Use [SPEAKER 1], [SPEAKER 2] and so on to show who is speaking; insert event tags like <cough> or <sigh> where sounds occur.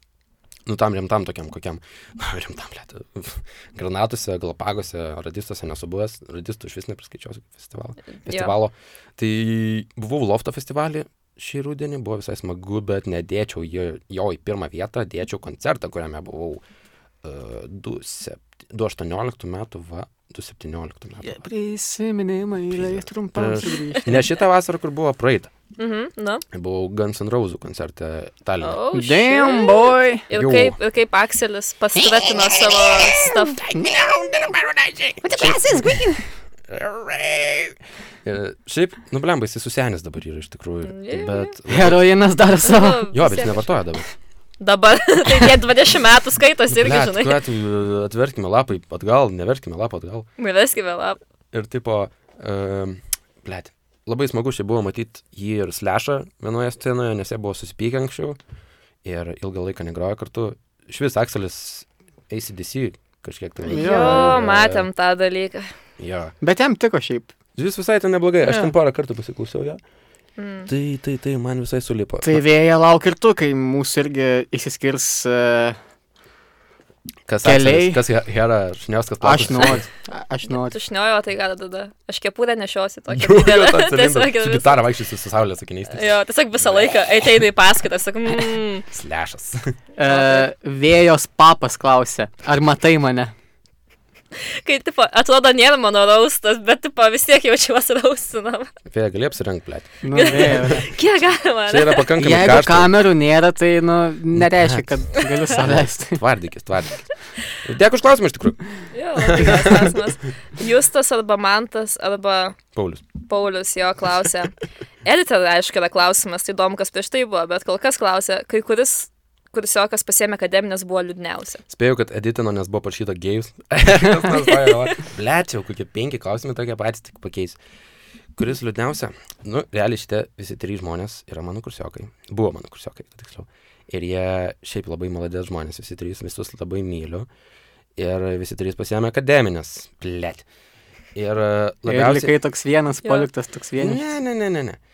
[SPEAKER 1] Nu, tam rimtam tokiam kokiam. <laughs> nu, Rimtam, liet. <laughs> Granatuose, Galapagose, Radistuose nesu buvęs. Radistų iš vis nepriskaičiuosiu kaip festivalo. festivalo. Tai buvau Lofto festivalį šį rudenį, buvo visai smagu, bet nedėčiau jo, jo į pirmą vietą, dėčiau koncertą, kuriame buvau uh, 2018 metų, va, 2017 metų. Yeah.
[SPEAKER 2] E, Prisiminimai, yra trumpam
[SPEAKER 1] Prieš-
[SPEAKER 2] sugrįžti.
[SPEAKER 1] Ne šitą vasarą, kur buvo praeitą.
[SPEAKER 3] mhm, nu.
[SPEAKER 1] Buvau Guns N' Roses koncerte Taline.
[SPEAKER 3] Oh, shit.
[SPEAKER 2] Damn, boy.
[SPEAKER 3] Ir
[SPEAKER 1] Jau.
[SPEAKER 3] kaip, ir kaip Akselis pastvetino savo stuff.
[SPEAKER 1] Ir šiaip, nu, blemba, jis susenis dabar yra iš tikrųjų.
[SPEAKER 3] Jo, jo,
[SPEAKER 1] Bet...
[SPEAKER 2] Heroinas daro savo.
[SPEAKER 1] <laughs> Jo, bet jis
[SPEAKER 3] Vis tiek.
[SPEAKER 1] nevartoja dabar.
[SPEAKER 3] Dabar, <laughs> tai tie 20 metų skaitos irgi,
[SPEAKER 1] Blet,
[SPEAKER 3] žinai.
[SPEAKER 1] kuriuo atveju e, atverkime lapai atgal, neverkime lapą atgal.
[SPEAKER 3] Mylėskime lab.
[SPEAKER 1] Ir tipo, um, blėt, labai smagu šiaip buvo matyti jį ir slešą vienoje scenoje, nes jie buvo susipykę anksčiau ir ilgą laiką negrojo kartu. Švis Akselis ACDC kažkiek tai.
[SPEAKER 2] Jo.
[SPEAKER 3] Jo, matėm tą dalyką.
[SPEAKER 1] Jo.
[SPEAKER 2] Bet jam tiko šiaip.
[SPEAKER 1] Jis visai ten neblogai, aš
[SPEAKER 2] Jo.
[SPEAKER 1] ten porą kartų pasiklausiau jo.
[SPEAKER 3] Mm.
[SPEAKER 1] Tai, tai, tai, man visai sulipo.
[SPEAKER 2] e, Tai vėja lauk ir tu, kai mūsų irgi išsiskirs. Uh,
[SPEAKER 1] Kas
[SPEAKER 2] Keliai.
[SPEAKER 1] Akselis, kas He- Hera, Šniauskas
[SPEAKER 2] Aš
[SPEAKER 1] <laughs>
[SPEAKER 2] noriu. a-
[SPEAKER 3] <laughs>
[SPEAKER 2] Aš noriu.
[SPEAKER 3] Tušniojo, tai ką tada? Aš kepurę nešiosiu tokią.
[SPEAKER 1] Jau, jau,
[SPEAKER 3] didelę.
[SPEAKER 1] tą
[SPEAKER 3] <laughs>
[SPEAKER 1] cilindrą.
[SPEAKER 3] Tiesiog ir
[SPEAKER 1] Su
[SPEAKER 3] viskas.
[SPEAKER 1] gitarą vaikščiosiu su saulės akiniais. tai
[SPEAKER 3] Jo, tiesiog visą laiką ateina į paskaitas, sakau, mmm,
[SPEAKER 1] Slešas.
[SPEAKER 2] <laughs> E, vėjos papas klausė, ar matai mane?
[SPEAKER 3] kai, tipo, atrodo, nėra mano raustas, bet, tipo, vis tiek jaučiuosi raustinam.
[SPEAKER 1] Vėja, gali apsirengti, blėt.
[SPEAKER 3] <laughs>
[SPEAKER 2] Nu, vėjo.
[SPEAKER 3] Kiek galima?
[SPEAKER 1] Čia
[SPEAKER 3] ne?
[SPEAKER 1] yra pakankamai
[SPEAKER 2] Jeigu
[SPEAKER 1] karšta.
[SPEAKER 2] kamerų nėra, tai, nu, nereiškia, kad galiu savęs.
[SPEAKER 1] Tvardykis, tvardykis. Dėkui už klausimą iš tikrųjų.
[SPEAKER 3] Jo, labai geras klausimas. Justas arba Mantas arba
[SPEAKER 1] Paulius.
[SPEAKER 3] Paulius jo klausė. Editor, aišku, yra klausimas, tai įdomu, kas prieš tai buvo, bet kol kas klausė, kai kuris, kuris jo, kas pasiemė akademinės, buvo liūdniausia.
[SPEAKER 1] Spėjau, kad editino, nes buvo parašyta <laughs> gėjus. Blėt, jau kokie penki klausimai tokie patys, tik pakeisiu. Kuris liūdniausia? Nu, realiai šitie visi trys žmonės yra mano kursiokai. Buvo mano kursiokai, tai tiksliau. Ir jie šiaip labai maladės žmonės, visi trys, visus labai myliu. Ir visi trys pasiemė akademinės. Blėt. Ir
[SPEAKER 2] Ir
[SPEAKER 1] e, labiausiai...
[SPEAKER 2] likai toks vienas,
[SPEAKER 3] Jo.
[SPEAKER 2] paliktas toks vienas.
[SPEAKER 1] Ne, ne, ne, ne, ne.